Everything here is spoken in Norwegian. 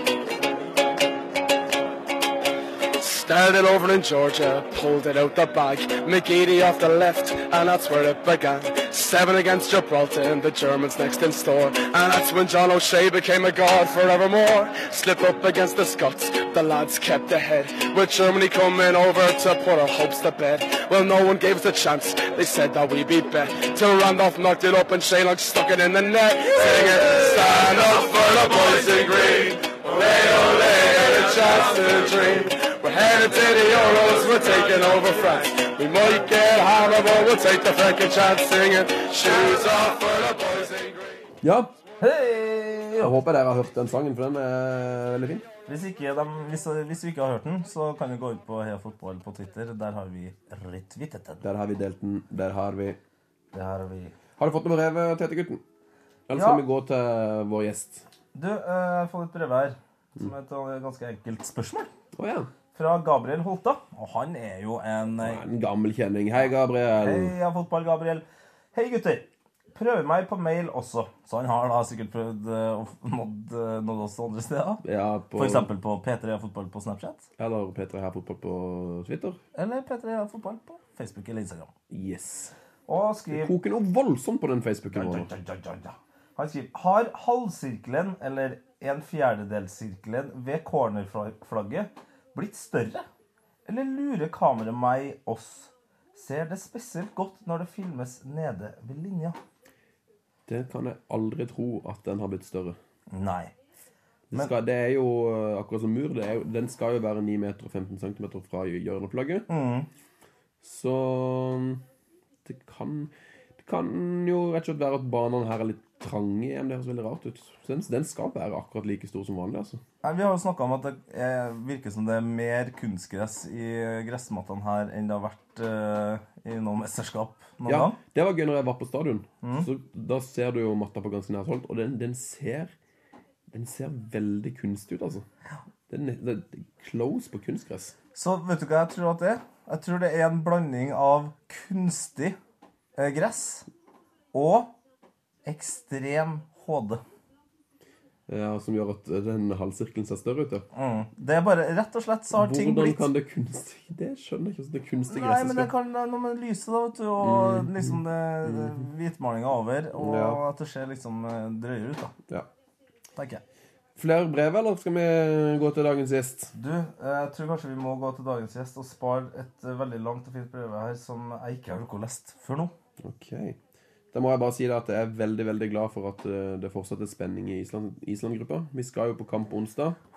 Started over in Georgia, pulled it out the bag. McGeady off the left, and that's where it began. Seven against Gibraltar, and the Germans next in store. And that's when John O'Shea became a god forevermore. Slip up against the Scots, the lads kept ahead. With Germany coming over to put our hopes to bed. Well, no one gave us a chance, they said that we'd be bet. Till Randolph knocked it up, and Shea like stuck it in the net. Singing, stand up for the boys in green. Ole, ole, get a chance to dream. We're headed to the Euros, we're taking over France. We might get hammered, but we'll take the freaking chance singing. Shoes off for the boys in green. Ja, Hei! jeg håper dere har hørt den sangen For den er veldig fin Hvis, ikke de, hvis, hvis du ikke har hørt den, så kan du gå ut på Heia Fotball på Twitter. Der har vi retweetet den. Der har vi delt den, der har vi Det har vi. Har du fått noe brev, Tete gutten? Eller Ja. skal vi gå til vår gjest? Du, eh, jeg får et brev her som er et eh, ganske enkelt spørsmål. Åja, Fra Gabriel Holta. Og han er jo en eh, en gammel kjenning Hei Gabriel Hei, av fotball, Gabriel. Hei, gutter. Prøv meg på mail også. Så han har da sikkert prøvd eh, å nådd, eh, nådd oss andre steder. Ja, på, For eksempel på P3 Fotball på Snapchat. Eller P3 her fotball på Twitter. Eller P3 Fotball på Facebook eller Instagram. Yes. Og skriv Koker noe voldsomt på den Facebooken vår. nå. Han skriver Har halvsirkelen, eller en fjerdedelssirkelen, ved cornerflagget blitt større? Eller lurer kameraet meg oss? Ser det spesielt godt når det filmes nede ved linja? Det kan jeg aldri tro at den har blitt større. Nei. Det, skal, det er jo eh, akkurat som mur. Det er jo, den skal jo være 9 meter og 15 cm fra hjørneplagget. Mm. Så mm, det kan Det kan jo rett og slett være at banene her er litt trange igjen. Det høres veldig rart ut. Så den, den skal være akkurat like stor som vanlig, altså. Nei, Vi har jo snakka om at det eh, virker som det er mer kunstgress i gressmattene her enn det har vært eh, i noe mesterskap noen Ja, gang. det var gøy når jeg var på stadion. Mhm. Så Da ser du jo matta på ganske nært hold, og den, den ser Den ser veldig kunstig ut, altså. Den, er- det er close på kunstgress. Så vet du hva jeg tror at det er? Jeg tror det er en blanding av kunstig eh, gress Og ekstrem HD. Ja, eh, som gjør at den halvsirkelen ser større ut, ja. Mm. Det er bare, Rett og slett så har ting Hvordan blitt kan det kunstige Det skjønner jeg ikke. hvordan Det kunstige Nei, men det gresset skal kan det er noe med lyset, da, vet du, og liksom det, det hvitmalinga over, og Mm. Ja. at det ser liksom eh, drøyere ut, da. ja. tenker jeg. Flere brev, eller skal vi gå til dagens gjest? Du, eh, jeg tror kanskje vi må gå til dagens gjest og spare et eh, veldig langt og fint brev her som jeg ikke har rukket å lest før nå. Ok. Da må jeg bare si det at jeg er veldig veldig glad for at eh, det fortsatt er spenning i Island- Island-gruppa. Vi skal jo på kamp onsdag.